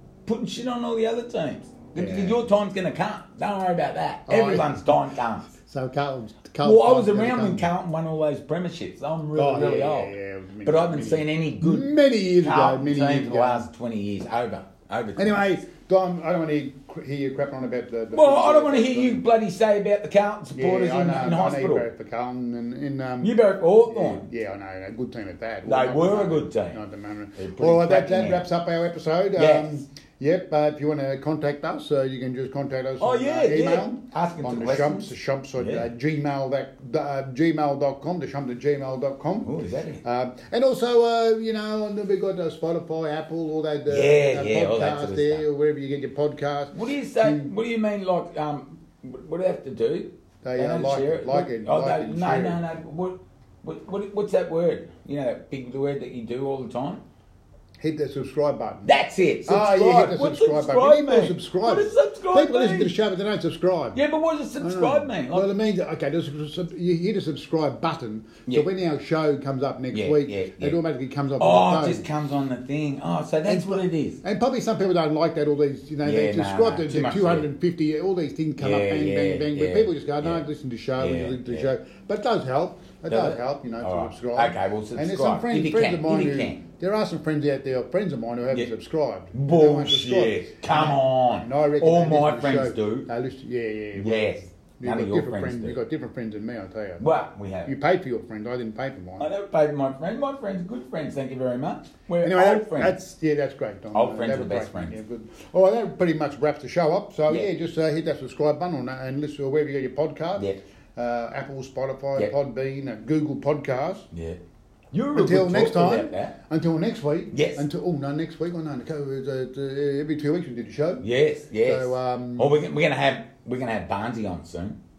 putting shit on all the other teams. Yeah. Because your time's gonna come. Don't worry about that. Oh, yeah. Oh, Everyone's time comes. So Carlton. Carlton Well, I was Carlton, around Carlton- when Carlton won all those premierships. I'm really, Oh, yeah, really yeah, old. yeah, it was many- But I haven't many- seen any good many years ago, Carlton many team years for ago. the last twenty years. Over. Over. Anyway, Dom, I don't want to hear, hear you crapping on about the. the Well, I don't want to hear you bloody say about the Carlton supporters I in, know, I in know hospital. You both for Carlton and, and um, You both Hawthorn. Yeah, I know. A good team at that. They were a good team. Not at the moment. They're pretty All right, that, cracking that now. wraps up our episode. Yes. yep, uh, if you want to contact us, uh, you can just contact us Oh, on yeah, uh, yeah. email. Ask us on some the shops, questions. the shops at Yeah. uh, gmail that, uh, gmail.com, the shops at gmail.com. Oh, is that it? Uh, and also, uh, you know, and we've got uh, Spotify, Apple, all that. Uh, Yeah, uh, yeah, podcast all that sort of there, stuff. or wherever you get your podcast. What do you say? Hmm. What do you mean? Like, um, what do they have to do? They, uh, don't like share it, like What- it, Oh, like they- it, no, share no, it. no. What, what, what, what's that word? You know, that big word that you do all the time. Hit the subscribe button. That's it. Oh, Subscribe. yeah, hit the What's subscribe, button. We need more mean? subscribers. What does subscribe People listen to the mean? show, but they don't subscribe. Yeah, but what does subscribe Mm. mean? Like, well, it means okay. There's a, sub- you hit a subscribe button, Yeah. so when our show comes up next Yeah, week, yeah, it yeah. automatically comes up. oh, on it the phone. just comes on the thing. Oh, so that's And- what it is. And probably some people don't like that. All these, you know, they Yeah, nah, subscribe nah, to too much, 250. All these things come up, Yeah, bang, yeah, bang, bang. But yeah, people just go, no, yeah. listen to the show, Yeah, listen to the yeah. show. But it does help. It Does does it? help, you know, All to right. subscribe. Okay, well, And there's some subscribe. friends, If you friends can, of mine if you who can. there are some friends out there, friends of mine who haven't Yeah. subscribed. They won't subscribe. Bullshit. Come on. And I reckon All they listen my to the friends show. do. They listen, yeah, yeah. well, Yes. You've None got of your different friends friends. You've do. got different friends than me, I tell you. Well, we have. You paid for your friends. I didn't pay for I mine. never paid my friend. My friend's good friends. Thank you very much. We're Anyway, old that, friends. that's yeah, that's great, Don. Old Uh, friends that are was the best great, mate. friends. Yeah, good. All right, that pretty much wraps the show up. So yeah, Yeah. just uh, hit that subscribe button on and listen to wherever you get your podcast. Yeah. Uh, Apple, Spotify, Yeah. Podbean, uh, Google Podcasts. yeah. You're a Until good next talker time. about that. Until next week. Yes. Until oh no, next week. Oh no, no, uh, uh, every two weeks we did a show. Yes, yes. So, um, oh, we're, gonna- we're gonna have we're gonna have Barnsey on soon.